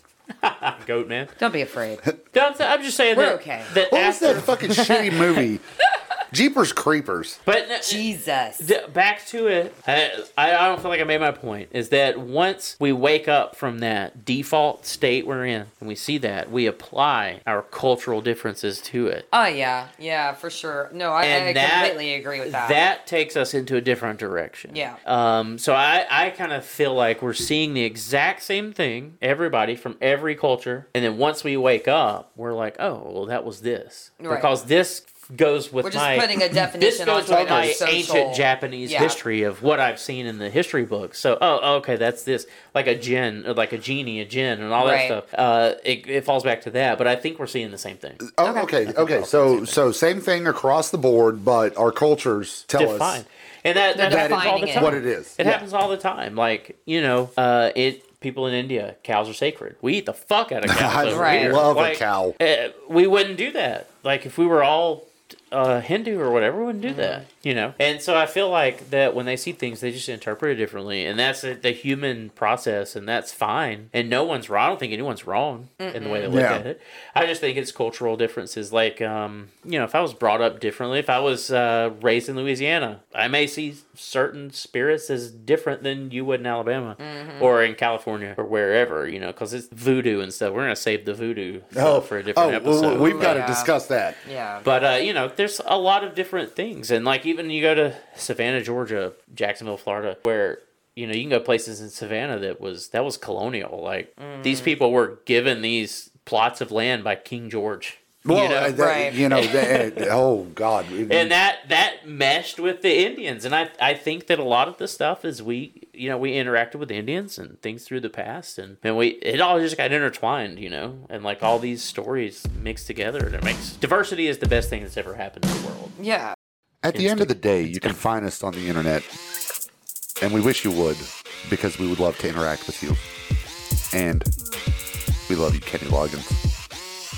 Goat man. Don't be afraid. No, I'm, I'm just saying We're that. okay. That What was after, that fucking shitty movie? Jeepers Creepers. But no- Jesus. Th- back to it. I, I I don't feel like I made my point. Is that once we wake up from that default state we're in and we see that, we apply our cultural differences to it. Oh yeah, yeah, for sure. No, I, I And that- completely agree with that. That takes us into a different direction. Yeah. Um, so I, I kind of feel like we're seeing the exact same thing, everybody from every culture. And then once we wake up, we're like, oh, well, that was this. Right. Because this goes with We're just my. putting a this definition goes onto it with on my social- ancient Japanese Yeah. history of what I've seen in the history books. So, oh, okay, that's this, like a gin, or like a genie, a gin, and all that Right. stuff. Uh, it, it falls back to that, but I think we're seeing the same thing. Oh, okay, okay. So, so same thing across the board, but our cultures tell Define, and that, that They're happens all defining the it. us time. what it is. It Yeah. happens all the time. Like you know, uh, it people in India, cows are sacred. We eat the fuck out of cows. I over Right. here. love a Like, cow. eh, we wouldn't do that. Like if we were all uh, Hindu or whatever, we wouldn't do that. You know. And so I feel like that when they see things, they just interpret it differently, and that's the the human process, and that's fine. And no one's wrong. I don't think anyone's wrong in the way they look Yeah. at it. I just think it's cultural differences. Like, um, you know, if I was brought up differently, if I was uh, raised in Louisiana, I may see certain spirits as different than you would in Alabama or in California or wherever, you know, because it's voodoo and stuff. We're going to save the voodoo Oh, stuff for a different oh, well, episode. we've got to Yeah. discuss that. yeah. but uh, you know, there's a lot of different things, and like even you go to Savannah, Georgia, Jacksonville, Florida, where you know you can go places in Savannah that was that was colonial. Like these people were given these plots of land by King George. Well, you know? uh, that- Right. you know that, oh God. and that that meshed with the Indians, and I I think that a lot of the stuff is we you know we interacted with Indians and things through the past, and and we it all just got intertwined, you know, and like all these stories mixed together, and it makes diversity is the best thing that's ever happened to the world. Yeah. At the end of the day, you can find us on the internet, and we wish you would, because we would love to interact with you. And we love you, Kenny Loggins.